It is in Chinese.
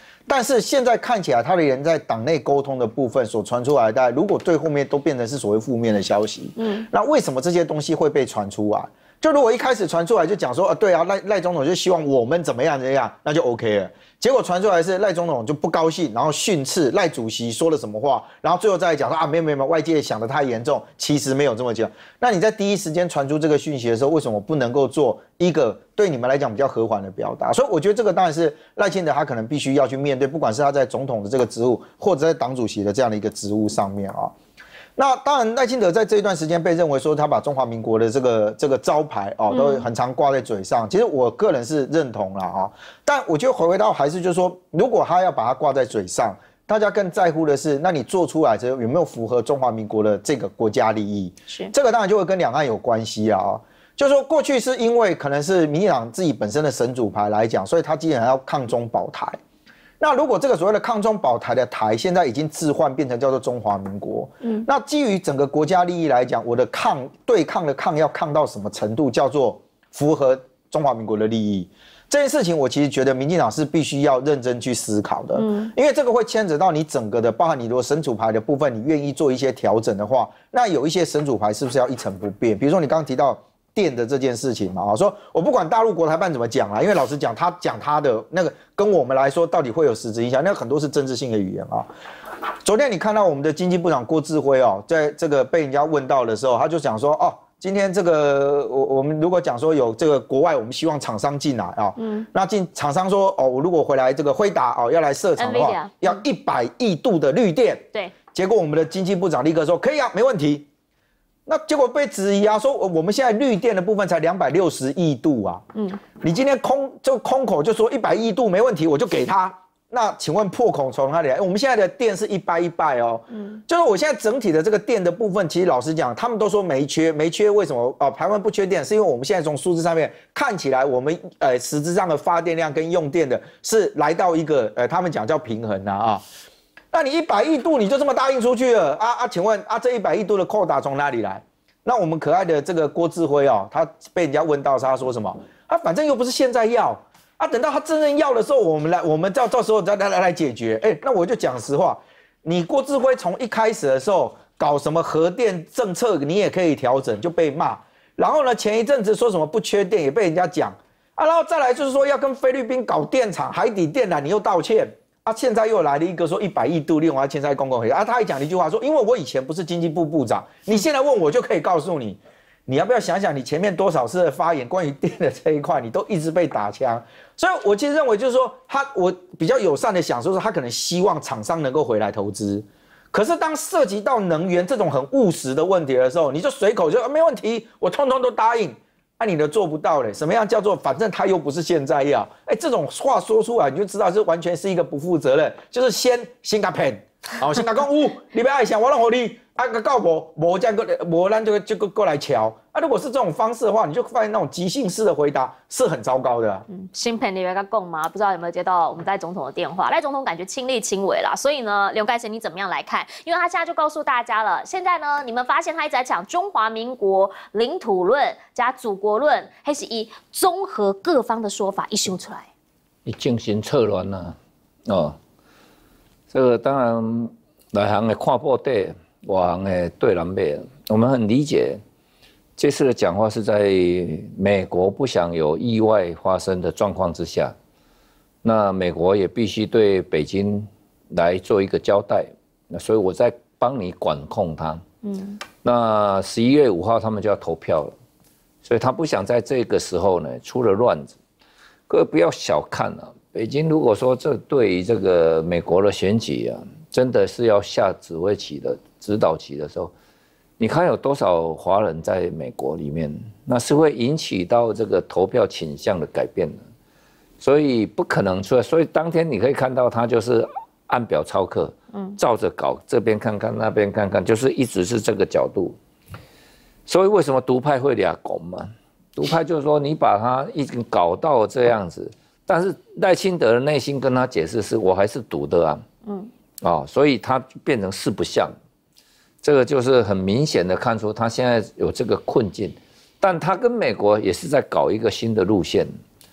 但是现在看起来，他的人在党内沟通的部分所传出来的，如果对后面都变成是所谓负面的消息，嗯，那为什么这些东西会被传出来？就如果一开始传出来就讲说，啊，对啊，赖赖总统就希望我们怎么样怎样，那就 OK 了。结果传出来是赖总统就不高兴，然后训斥赖主席说了什么话，然后最后再讲说啊，没有没有，外界想的太严重，其实没有这么讲。那你在第一时间传出这个讯息的时候，为什么不能够做一个对你们来讲比较和缓的表达？所以我觉得这个当然是赖清德他可能必须要去面对，不管是他在总统的这个职务，或者在党主席的这样的一个职务上面啊。那当然，赖清德在这一段时间被认为说他把中华民国的这个这个招牌哦，都很常挂在嘴上。其实我个人是认同了啊，但我觉得回归到还是就是说，如果他要把它挂在嘴上，大家更在乎的是，那你做出来之后有没有符合中华民国的这个国家利益？是这个当然就会跟两岸有关系啊。就是说过去是因为可能是民进党自己本身的神主牌来讲，所以他既然要抗中保台。那如果这个所谓的抗中保台的台现在已经置换变成叫做中华民国，嗯，那基于整个国家利益来讲，我的抗对抗的抗要抗到什么程度，叫做符合中华民国的利益？这件事情我其实觉得民进党是必须要认真去思考的，嗯，因为这个会牵扯到你整个的，包含你如果神主牌的部分，你愿意做一些调整的话，那有一些神主牌是不是要一成不变？比如说你刚刚提到。电的这件事情嘛，啊，说我不管大陆国台办怎么讲啦，因为老实讲，他讲他的那个跟我们来说，到底会有实质影响？那很多是政治性的语言啊。昨天你看到我们的经济部长郭志辉哦，在这个被人家问到的时候，他就讲说，哦，今天这个我我们如果讲说有这个国外，我们希望厂商进来啊，嗯，那进厂商说，哦，我如果回来这个辉达哦要来设厂的话，要一百亿度的绿电，对，结果我们的经济部长立刻说，可以啊，没问题。那结果被质疑啊，说我们现在绿电的部分才两百六十亿度啊，嗯，你今天空就空口就说一百亿度没问题，我就给他。那请问破口从哪里来？我们现在的电是一掰一掰哦，嗯，就是我现在整体的这个电的部分，其实老实讲，他们都说没缺，没缺，为什么哦？台湾不缺电，是因为我们现在从数字上面看起来，我们呃实质上的发电量跟用电的是来到一个呃，他们讲叫平衡呐啊。那你一百亿度你就这么答应出去了啊啊？请问啊，这一百亿度的扣打从哪里来？那我们可爱的这个郭志辉哦，他被人家问到，他说什么？啊，反正又不是现在要啊，等到他真正要的时候，我们来，我们到到时候再来来来解决。哎，那我就讲实话，你郭志辉从一开始的时候搞什么核电政策，你也可以调整，就被骂。然后呢，前一阵子说什么不缺电，也被人家讲啊。然后再来就是说要跟菲律宾搞电厂、海底电缆，你又道歉。啊，现在又来了一个说一百亿度另外现在公共会啊，他还讲了一句话说，因为我以前不是经济部部长，你现在问我就可以告诉你，你要不要想想你前面多少次的发言关于电的这一块，你都一直被打枪，所以我其实认为就是说他我比较友善的想说是他可能希望厂商能够回来投资，可是当涉及到能源这种很务实的问题的时候，你就随口就、啊、没问题，我通通都答应。那、你都做不到嘞，什么样叫做反正他又不是现在要，哎，这种话说出来你就知道这完全是一个不负责任，就是先先甲骗，好，先甲讲有，你不要想我让我你啊个告我，我这样个我咱就就过过来瞧，啊，如果是这种方式的话，你就发现那种即兴式的回答是很糟糕的、啊。新朋友要供吗？不知道有没有接到我们赖总统的电话？赖总统感觉亲力亲为啦，所以呢，刘盖生你怎么样来看？因为他现在就告诉大家了，现在呢，你们发现他一直在讲中华民国领土论加祖国论，还是以综合各方的说法一修出来。你进行策乱呐，哦，这个当然内行的看破底，外行的对南北，我们很理解。这次的讲话是在美国不想有意外发生的状况之下，那美国也必须对北京来做一个交代。那所以我在帮你管控它。嗯，那十一月五号他们就要投票了，所以他不想在这个时候呢出了乱子。各位不要小看啊，北京如果说这对于这个美国的选举啊，真的是要下指挥棋的指导期的时候，你看有多少华人在美国里面，那是会引起到这个投票倾向的改变的，所以不可能出来。所以当天你可以看到他就是按表操课，嗯，照着搞，这边看看那边看看，就是一直是这个角度。所以为什么独派会俩拱嘛？独派就是说你把他已经搞到这样子，但是赖清德的内心跟他解释是我还是独的啊，嗯，啊，所以他变成四不像。这个就是很明显的看出他现在有这个困境，但他跟美国也是在搞一个新的路线，